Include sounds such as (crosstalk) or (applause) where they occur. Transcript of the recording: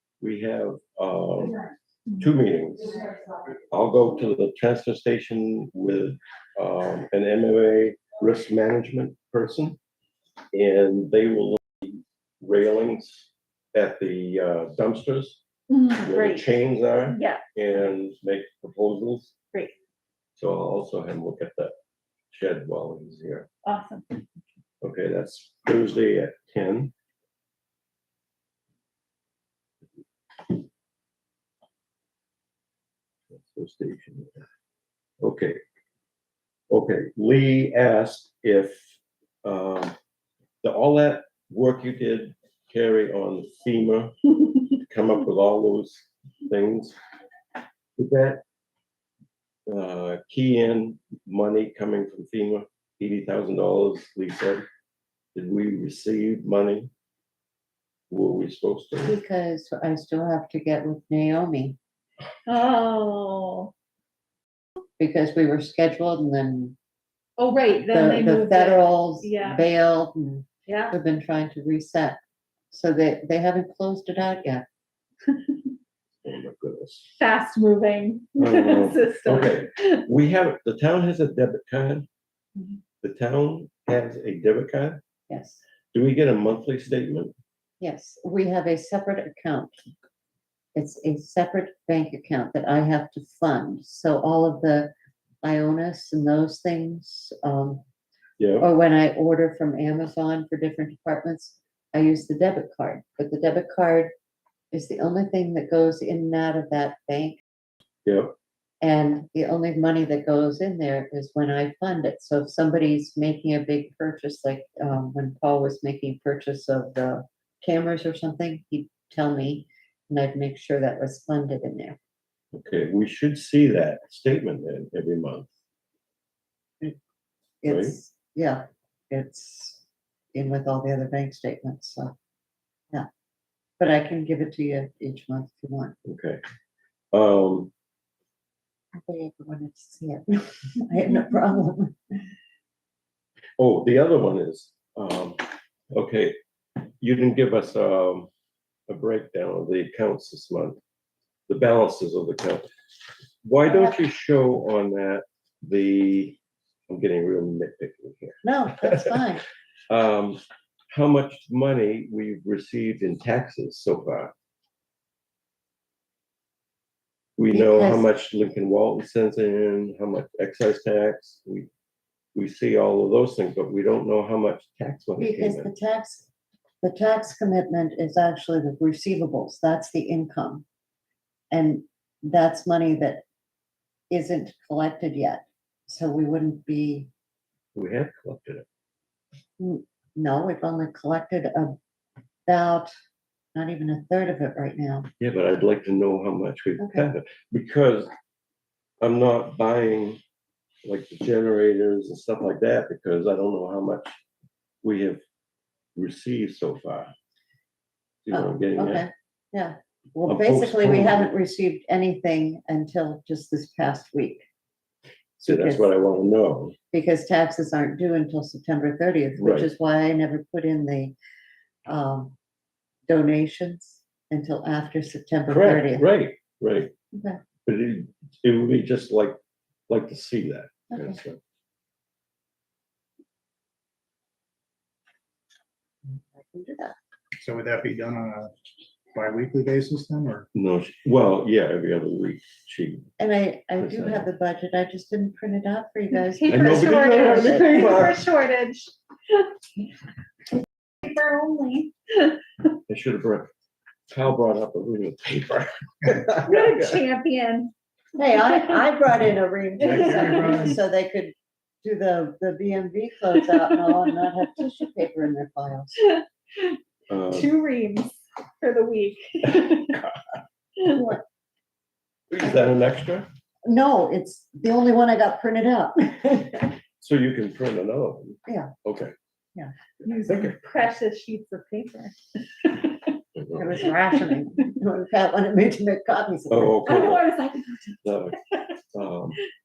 we have, um, two meetings. I'll go to the transfer station with, um, an MMA risk management person. And they will look at railings at the uh, dumpsters Mm, where the Great, chains are yeah, and make proposals. Great. So I'll also have him look at that shed while he's here. awesome. Okay, that's Thursday at ten. Transfer station. Okay. Okay, Lee asked if, um, the, all that work you did, Carrie, on FEMA, to come up with all those things, did that, uh, key in money coming from FEMA? eighty thousand dollars, we said. Did we receive money? Were we supposed to? Because I still have to get with Naomi, Oh, because we were scheduled and then oh, right, then the, they the moved it. federals Yeah. bailed and Yeah, we've been trying to reset. So they, they haven't closed it out yet. Oh my goodness. fast moving Oh, (laughs) system. Okay, we have, the town has a debit card. Mhm. The town has a debit card. Yes, Do we get a monthly statement? yes, we have a separate account. It's a separate bank account that I have to fund, so all of the Ionis and those things, um, Yeah, or when I order from Amazon for different departments, I use the debit card, but the debit card is the only thing that goes in and out of that bank. yeah, And the only money that goes in there is when I fund it. So if somebody's making a big purchase, like um, when Paul was making purchase of the cameras or something, he'd tell me and I'd make sure that was funded in there. okay, we should see that statement then every month. Right. It's, yeah, it's in with all the other bank statements, so, yeah. But I can give it to you each month if you want. Okay. Um, I think I wanted to see it. (laughs) I had no problem. Oh, the other one is, um, okay, you didn't give us, um, a breakdown of the accounts this month, the balances of the account. Why don't you show on that the, I'm getting real nitpicky here, No, that's fine. um, how much money we've received in taxes so far? We know how Because- much Lincoln Walton sends in, how much excise tax, we, we see all of those things, but we don't know how much tax money Because came in. the tax, the tax commitment is actually the receivables, that's the income. And that's money that isn't collected yet. So we wouldn't be, We have collected it. no, we've only collected about, not even a third of it right now. Yeah, but I'd like to know how much we've Okay. got, because I'm not buying like the generators and stuff like that, because I don't know how much we have received so far. You know, what I'm getting Oh, Okay, at, yeah. Well, Of basically, we postponement. haven't received anything until just this past week so that's what I want to know. because taxes aren't due until September thirtieth, Right. which is why I never put in the um, donations until after September Correct, thirtieth. right, right. Okay. But it, it would be just like, like to see that. Okay. that's all. So would that be done on a bi-weekly basis then, or? No, she- well, yeah, every other week, she. And I, I do Percent. have the budget, I just didn't print it out for you guys. Paper nobody knows how to shortage, make paper. paper shortage. Paper only. I should have brought, Kyle brought up a ream of (laughs) paper. What a champion. Hey, I, I brought in a ream Yeah, too, Gary brought (laughs) so- in- so they could do the, the BMV closeout and all and not have tissue paper in their files. Um, Two reams for the (laughs) week. Is that an extra? No, it's the only one I got printed out. (laughs) So you can print another one? Yeah. Okay. Using precious sheets of paper. It was rationing. (laughs) When Pat wanted me to make copies. of it. Oh, I know, okay. I was like, So, um,